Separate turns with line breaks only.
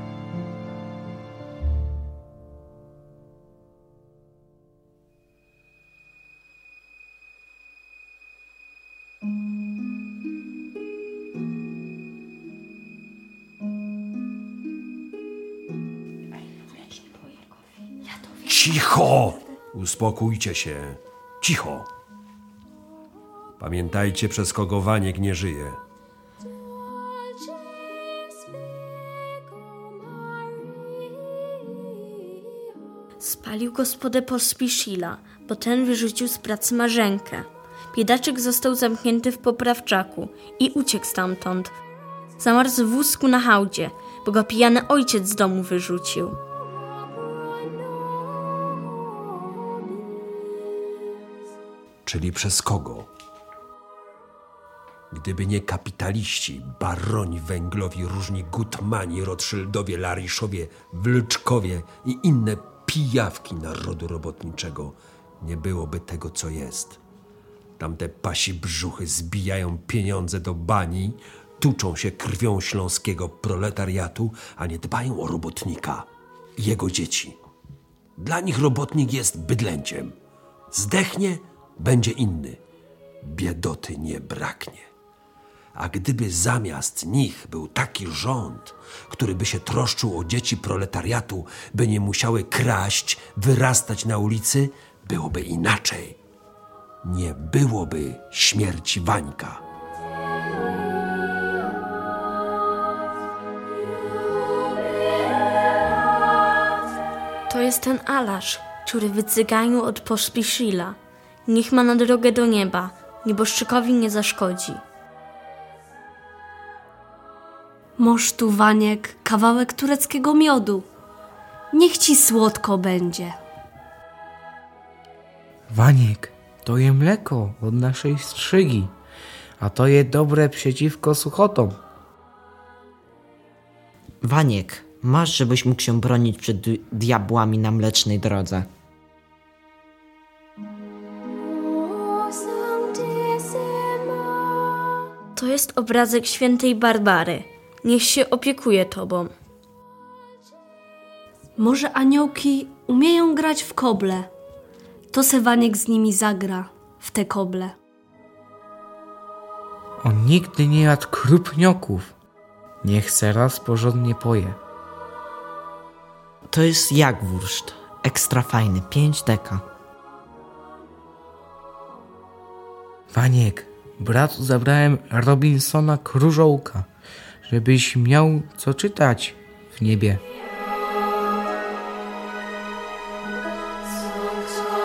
Cicho! Uspokójcie się. Cicho. Pamiętajcie, przez kogo Waniek nie żyje.
Spalił gospodę Pospiszila, bo ten wyrzucił z pracy marzenkę. Biedaczek został zamknięty w poprawczaku i uciekł stamtąd. Zamarł w wózku na hałdzie, bo go pijany ojciec z domu wyrzucił.
Czyli przez kogo? Gdyby nie kapitaliści, baroni węglowi, różni Gutmani, Rothschildowie, Lariszowie, Wlczkowie i inne pijawki narodu robotniczego, nie byłoby tego, co jest. Tamte pasi brzuchy zbijają pieniądze do bani, tuczą się krwią śląskiego proletariatu, a nie dbają o robotnika i jego dzieci. Dla nich robotnik jest bydlęciem. Zdechnie, będzie inny. Biedoty nie braknie. A gdyby zamiast nich był taki rząd, który by się troszczył o dzieci proletariatu, by nie musiały kraść, wyrastać na ulicy, byłoby inaczej. Nie byłoby śmierci Wańka.
To jest ten Alasz, który wycyganił od Pospiszila. Niech ma na drogę do nieba, nieboszczykowi nie zaszkodzi.
Moż tu, Waniek, kawałek tureckiego miodu. Niech ci słodko będzie.
Waniek, to je mleko od naszej strzygi, a to je dobre przeciwko suchotom.
Waniek, masz, żebyś mógł się bronić przed di- diabłami na mlecznej drodze.
Jest obrazek świętej Barbary. Niech się opiekuje tobą.
Może aniołki umieją grać w koble. to Sewaniek z nimi zagra w te koble.
On nigdy nie jadł krupnioków. Niech se raz porządnie poje.
To jest jak wurszt. Ekstra fajny, 5 deka.
Waniek, bratu zabrałem Robinsona Krużołka, żebyś miał co czytać w niebie.